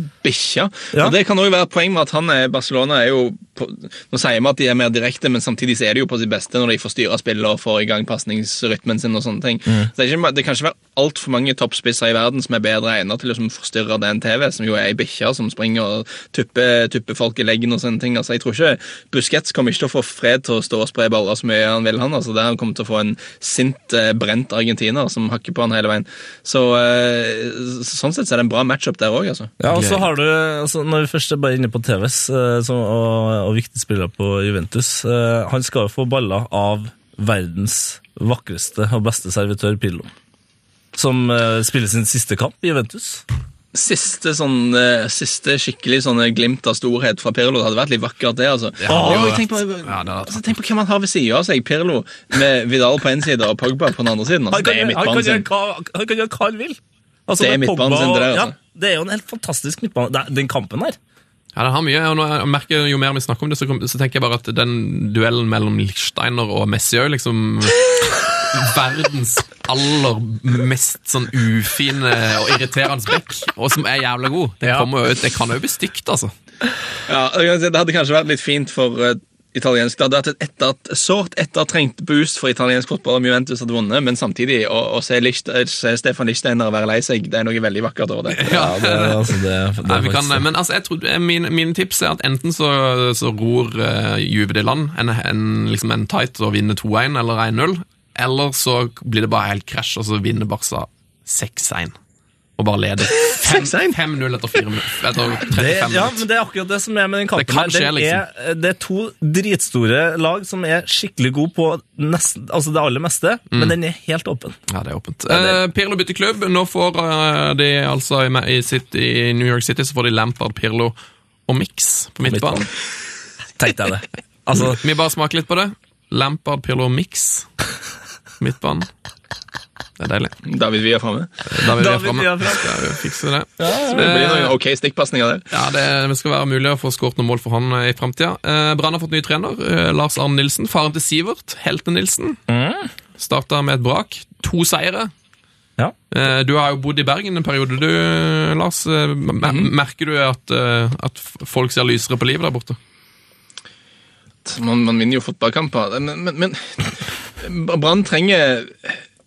Bikkja. Ja. Og Det kan òg være poeng med at han er Barcelona er jo på, Nå sier vi at de er mer direkte, men samtidig så er de jo på sitt beste når de får styre spillet og får i gang pasningsrytmen sin. og sånne ting. Så det, ikke, det kan ikke være altfor mange toppspisser i verden som er bedre egnet til å liksom forstyrre den TV, som jo er ei bikkje som springer og tupper, tupper folk i leggen og sånne ting. Altså, Jeg tror ikke Busquets kommer ikke til å få fred til å stå og spre baller så mye han vil. han, altså Der han kommer til å få en sint, eh, brent argentiner som hakker på han hele veien. Så eh, Sånn sett så er det en bra matchup der òg, altså. Ja, og så har du, altså, Når vi først er bare inne på TVs eh, så, og, og viktige spillere på Juventus eh, Han skal jo få baller av verdens vakreste og beste servitør Pirlo. Som eh, spiller sin siste kamp i Juventus. Siste, sånn, siste skikkelig sånne glimt av storhet fra Pirlo. Det hadde vært litt vakkert, det. altså. Ja, det Jo, tenk, på, ja, altså, tenk på hvem han har ved sida av seg. Pirlo med Vidal på en side og Pogba på den andre siden. Altså, Han kan, det er han, kan gjøre han kan gjøre hva han vil. Altså, Det er der, altså. Ja, det er jo en helt fantastisk midtbane. Den kampen der. Ja, det har mye, og nå, jeg merker Jo mer vi snakker om det, så, så tenker jeg bare at den duellen mellom Lichsteiner og Messi òg liksom verdens aller mest sånn ufine og irriterende bekk, og som er jævla god. Det, Ja. kommer det kan jo bli stygt, altså. Ja, det hadde kanskje vært litt fint for eh, italiensk. Det hadde vært et etter, sårt ettertrengt boost for italiensk fotball om Juventus hadde vunnet, men samtidig å, å se, Licht, eh, se Stefan Lichtsteiner være lei seg, det er noe veldig vakkert over det. Ja, det, altså, det, det, Nei, vi kan, faktisk- men altså, jeg tror, min, min, tips er at enten så, så ror uh, Juve det land, en, en, liksom en tight og vinner 2-1 eller 1-0, eller så blir det bare helt krasj, og så vinner Barca 6-1. Og bare leder 5-0 etter fire minutter. Etter 35 Det, ja, men det er akkurat det som er med den kampen. Det kan her. skje, liksom. er, det er to dritstore lag som er skikkelig gode på nesten, altså det aller meste, Mm. men den er helt åpen. Ja, det er åpent. Eh, Pirlo bytter klubb. Nå får eh, de altså i, i, City, i New York City så får de Lampard, Pirlo og Mix på midtbanen. Tenkte jeg det. Altså, Vi bare smaker litt på det. Lampard, Pirlo og Mix. Midtbanen. Det er deilig. David Villa framme. David, David er framme. Vi. Skal vi fikse det. Så Det blir noen ok stikkpasninger der. Ja, det, det skal være mulig å få skåret noen mål for han eh, i framtida. Eh, Brann har fått ny trener. Eh, Lars Arne Nilsen. Faren til Sivert, Helte-Nilsen. Starta med et brak. To seire. Ja. Eh, Du har jo bodd i Bergen en periode, du, Lars. Eh, Merker du at, at folk ser lysere på livet der borte? Man, man vinner jo fotballkamper. Men, men, men Brann trenger